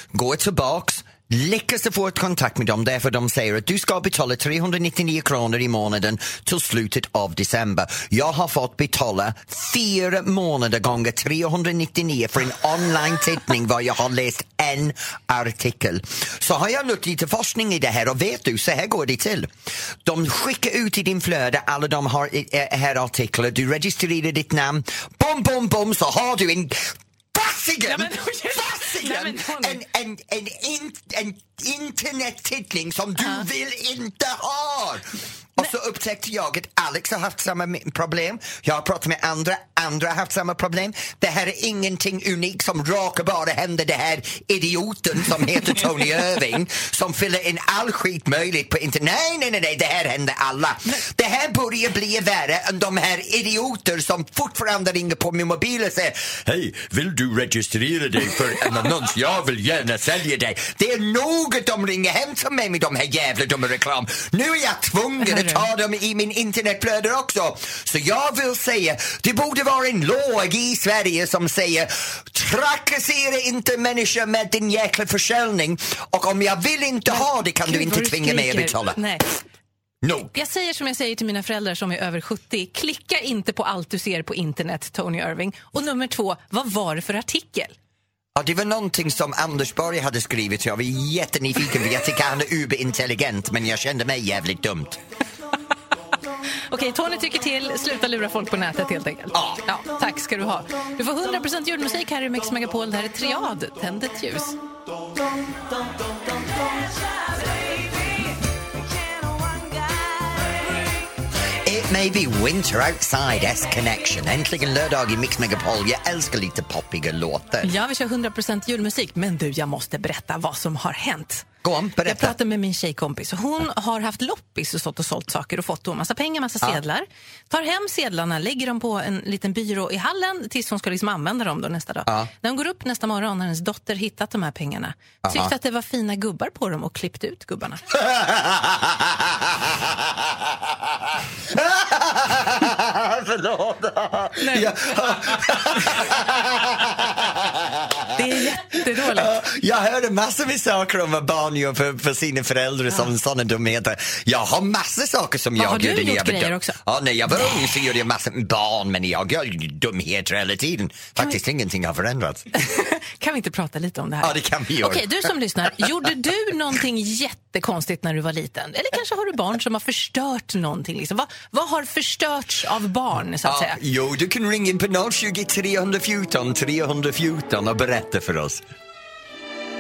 går tillbaks, lyckas få ett kontakt med dem därför de säger att du ska betala 399 kronor i månaden till slutet av december. Jag har fått betala fyra månader gånger 399 för en online-tittning var jag har läst en artikel. Så har jag låtit lite forskning i det här och vet du, så här går det till. De skickar ut i din flöde alla de har, eh, här artiklar, du registrerar ditt namn, bom, bom, bom, så har du en Fasiken! Nej, men- Nej, Fasiken! men hon- En en, en, in, en internettittning som du vill inte ha! Och så upptäckte jag att Alex har haft samma mi- problem. Jag har pratat med andra, andra har haft samma problem. Det här är ingenting unikt som råkar bara hända det här idioten som heter Tony Irving som fyller in all skit möjligt på internet. Nej, nej, nej, nej, det här händer alla. Det här börjar bli värre än de här idioter som fortfarande ringer på min mobil och säger Hej, vill du registrera dig för en annons? Jag vill gärna sälja dig. Det är nog att de ringer hem till mig med de här jävla dumma reklam. Nu är jag tvungen att ta dem i min internetflöde också. Så jag vill säga, det borde vara en lag i Sverige som säger trakassera inte människor med din jäkla försäljning och om jag vill inte ha det kan du Gud, inte vad du tvinga mig att skriker. betala. Nej. Nog. Jag säger som jag säger till mina föräldrar som är över 70. Klicka inte på allt du ser på internet, Tony Irving. Och nummer två, vad var det för artikel? Ja, det var någonting som Anders Borg hade skrivit så jag var jättenyfiken för jag tycker han är uberintelligent men jag kände mig jävligt dumt. Okej, Tony tycker till. Sluta lura folk på nätet helt enkelt. Ja. tack ska du ha. Du får 100% julmusik här i Mix Megapol. Det här är Triad, Tänd ett ljus. It may be winter outside S connection. Äntligen lördag i Mix Megapol. Jag älskar lite poppiga låtar. Ja, vi kör 100% julmusik. Men du, jag måste berätta vad som har hänt. Gå on, Jag berätta. pratade med min tjejkompis. och Hon har haft loppis och stått och sålt saker och fått då massa pengar, massa Ja. sedlar. Tar hem sedlarna, lägger dem på en liten byrå i hallen tills hon ska liksom använda dem då nästa dag. Ja. När hon går upp nästa morgon har hennes dotter hittat de här pengarna. Tyckte att det var fina gubbar på dem och klippt ut gubbarna. Förlåt! Jag, Det är jättedåligt. jag hörde massor med saker om vad barn gör för, för sina föräldrar som sådana dumheter. Jag har massor saker som jag har du gjorde när gjort jag var grejer dum. också? Ja, när jag var ung så gjorde jag massor med barn men jag gör ju dumheter hela tiden. Faktiskt ingenting har förändrats. Kan vi inte prata lite om det här? Ja, det kan vi göra. Okej, du som lyssnar. Gjorde du någonting jättekonstigt när du var liten? Eller kanske har du barn som har förstört någonting? Liksom? Vad, vad har förstörts av barn, så att säga? Ah, Jo, du kan ringa in på 020 314 314 och berätta för oss.